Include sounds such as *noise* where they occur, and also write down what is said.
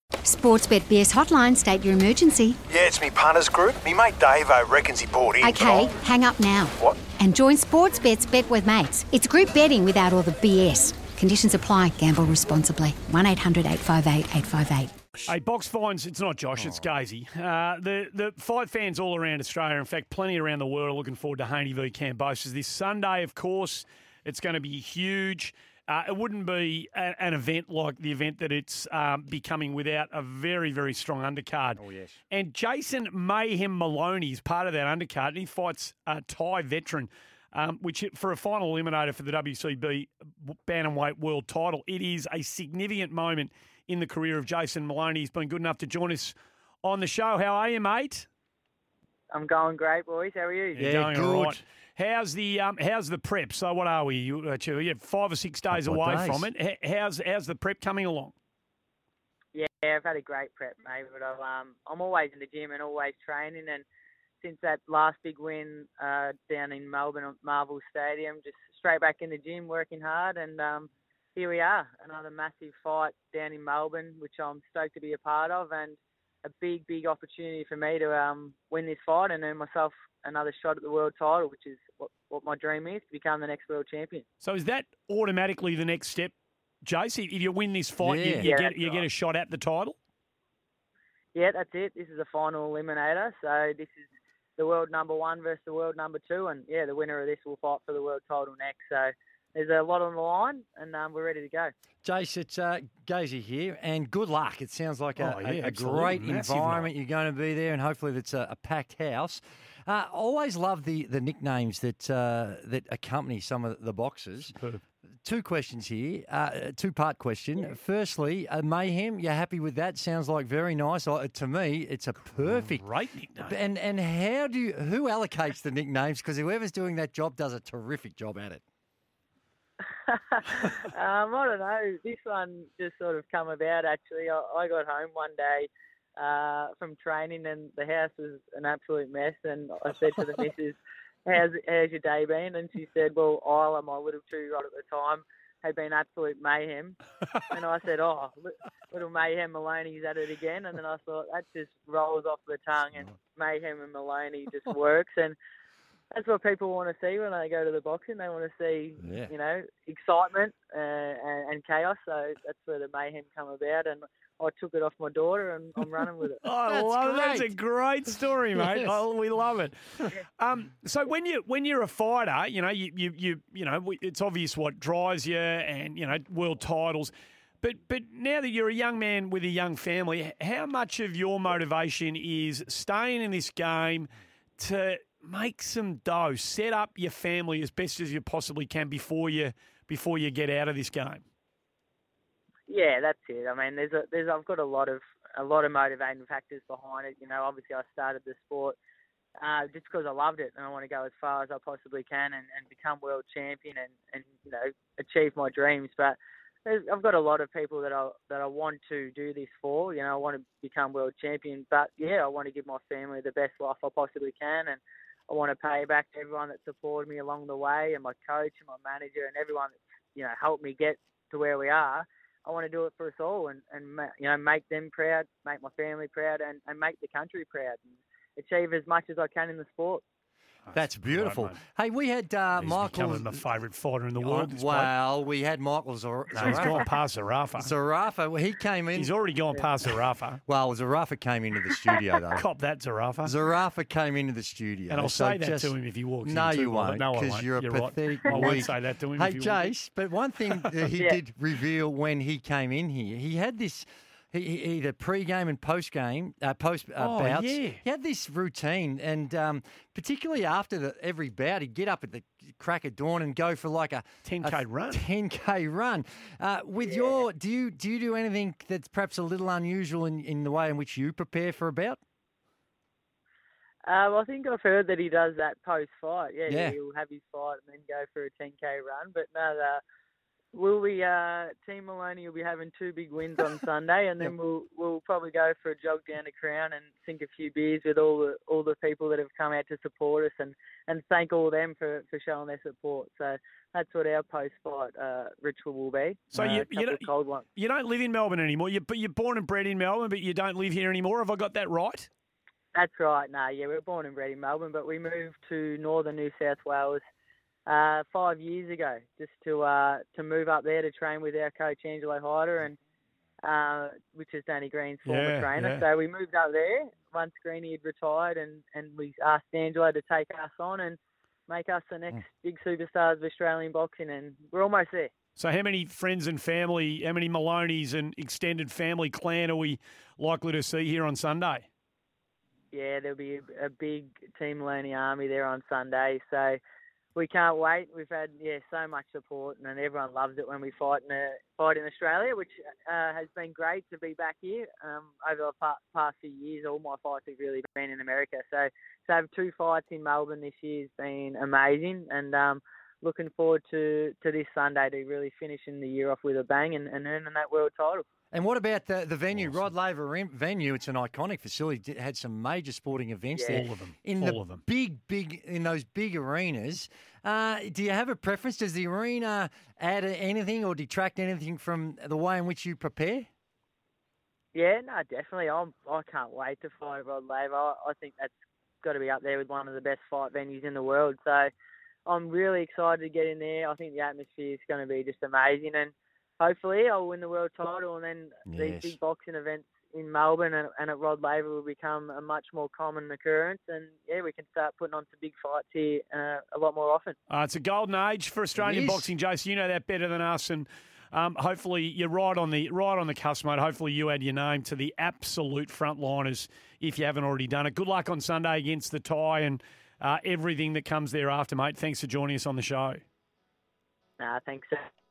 Sportsbet BS hotline, state your emergency. Yeah, it's me punters group. Me mate Dave I reckons he bought in. Okay, hang up now. What? And join Sportsbet's Bet with Mates. It's group betting without all the BS. Conditions apply. Gamble responsibly. 1 800 858 858. Hey, box finds, it's not Josh, it's Gazy. Uh, the, the fight fans all around Australia, in fact, plenty around the world, are looking forward to Haney v Kambosos this Sunday, of course. It's going to be huge. Uh, it wouldn't be a, an event like the event that it's um, becoming without a very, very strong undercard. Oh, yes. And Jason Mayhem Moloney is part of that undercard, and he fights a Thai veteran. Um, which for a final eliminator for the WBC Bantamweight World Title, it is a significant moment in the career of Jason Moloney. He's been good enough to join us on the show. How are you, mate? I'm going great, boys. How are you? You're going all right. How's the um, how's the prep? So what are we? You, uh, two- yeah, five or six days Couple away days. from it. How's how's the prep coming along? Yeah, I've had a great prep, mate. But I've, um, I'm always in the gym and always training. And since that last big win uh, down in Melbourne at Marvel Stadium, just straight back in the gym, working hard. And um, here we are, another massive fight down in Melbourne, which I'm stoked to be a part of, and a big, big opportunity for me to um, win this fight and earn myself another shot at the world title, which is what, what my dream is to become the next world champion. So is that automatically the next step, Jace? If you win this fight, you, Yeah. you Yeah, get that's you get a shot at the title. Yeah, that's it. This is the final eliminator. So this is the world number one versus the world number two, and yeah, the winner of this will fight for the world title next. So there's a lot on the line, and um, we're ready to go. Jace, it's uh, Gazy here, and good luck. It sounds like a, Oh, yeah, a absolutely. great Massive environment. You're going to be there, and hopefully it's a, a packed house. Uh, always love the, the nicknames that uh, that accompany some of the boxes. Two questions here, uh, two part question. Firstly, uh, mayhem. You're happy with that? Sounds like very nice. Uh, to me, it's a perfect. Great nickname. And and how do you, who allocates the nicknames? Because whoever's doing that job does a terrific job at it. Um, I don't know. This one just sort of come about. Actually, I, I got home one day uh, from training, and the house was an absolute mess. And I said to the *laughs* missus, "How's how's your day been?" And she said, "Well, Isla, my little two-year-old at the time, had been absolute mayhem." and I said, "Oh, little mayhem Moloney's at it again." And then I thought that just rolls off the tongue, and mayhem and Moloney just works. And that's what people want to see when they go to the boxing. They want to see, Yeah. you know, excitement uh, and, and chaos. So that's where the mayhem come about, and I took it off my daughter, and I'm running with it. *laughs* Oh, I love that's a great story, mate. Yeah. Oh, we love it. Um, so when you when you're a fighter, you know you you you you know it's obvious what drives you, and you know world titles. But but now that you're a young man with a young family, how much of your motivation is staying in this game to make some dough, set up your family as best as you possibly can before you before you get out of this game? Yeah, that's it. I mean, there's a there's I've got a lot of a lot of motivating factors behind it. You know, obviously I started the sport uh, just because I loved it and I want to go as far as I possibly can and, and become world champion and, and you know achieve my dreams. But I've got a lot of people that I that I want to do this for. You know, I want to become world champion. But yeah, I want to give my family the best life I possibly can and. I want to pay back to everyone that supported me along the way, and my coach and my manager and everyone that, you know helped me get to where we are. I want to do it for us all, and and you know make them proud, make my family proud, and, and make the country proud, and achieve as much as I can in the sport. That's beautiful. hey, we had uh, He's Michael. becoming my favourite fighter in the Oh, world. this bloke. well, we had Michael Zar- So he's Zarafa. gone past Zarafa. Zarafa, well, he came in. He's already gone past Zarafa. Well, Zarafa came into the studio though. *laughs* Cop that, Zarafa. Zarafa came into the studio, And I'll so say that just- to him if he walks in No, too, you Robert. won't. No, I won't. you're a You're right. pathetic. I won't say that to him Hey, if he walks in. Jace, but one thing *laughs* that he Yeah. did reveal when he came in here, he had this. He, he, either pre-game and post-game, uh, post uh, Oh, bouts. yeah. He had this routine, and um, particularly after the, every bout, he'd get up at the crack of dawn and go for like a 10K a run. 10k run. Uh, with your, do you do you do anything that's perhaps a little unusual in, in the way in which you prepare for a bout? Uh, well, I think I've heard that he does that post fight. Yeah, Yeah. he'll have his fight and then go for a 10k run. But no, uh, we'll be uh, Team Moloney will be having two big wins on *laughs* Sunday, and then we'll we'll probably go for a jog down to Crown and sink a few beers with all the all the people that have come out to support us, and, and thank all them for, for showing their support. So that's what our post fight uh, ritual will be. So uh, you- you don't-. You don't live in Melbourne anymore. You, but you're born and bred in Melbourne, but you don't live here anymore. Have I got that right? That's right. No, yeah, we were born and bred in Melbourne, but we moved to northern New South Wales uh, five years ago, just to uh, to move up there to train with our coach Angelo Hyder, and uh, which is Danny Green's former Yeah, trainer. yeah. So we moved up there once Greeny had retired, and and we asked Angelo to take us on and make us the next big superstars of Australian boxing, and we're almost there. So how many friends and family, how many Moloney's and extended family clan are we likely to see here on Sunday? yeah, there'll be a, big Team Learning Army there on Sunday. So we can't wait. We've had yeah so much support, and everyone loves it when we fight in a, fight in Australia, which uh, has been great to be back here. Um, over the pa- past few years, all my fights have really been in America. So to have two fights in Melbourne this year has been amazing, and um, looking forward to to this Sunday to really finishing the year off with a bang and, and earning that world title. And what about the, the venue, Rod Laver venue? It's an iconic facility. It had some major sporting events Yeah. there. All of them. In All the of them. big, big, in those big arenas. Uh, do you have a preference? Does the arena add anything or detract anything from the way in which you prepare? Yeah, no, definitely. I'm. I can't wait to fight Rod Laver. I, I think that's got to be up there with one of the best fight venues in the world. So I'm really excited to get in there. I think the atmosphere is going to be just amazing, and hopefully I'll win the world title. And then Yes. these big boxing events in Melbourne and, and at Rod Laver will become a much more common occurrence. And yeah, we can start putting on some big fights here uh, a lot more often. Uh, it's a golden age for Australian boxing, Jason. You know that better than us, and um, hopefully you're right on the right on the cusp, mate. Hopefully you add your name to the absolute frontliners if you haven't already done it. Good luck on Sunday against the Thai and uh, everything that comes thereafter, mate. Thanks for joining us on the show. Nah, thanks.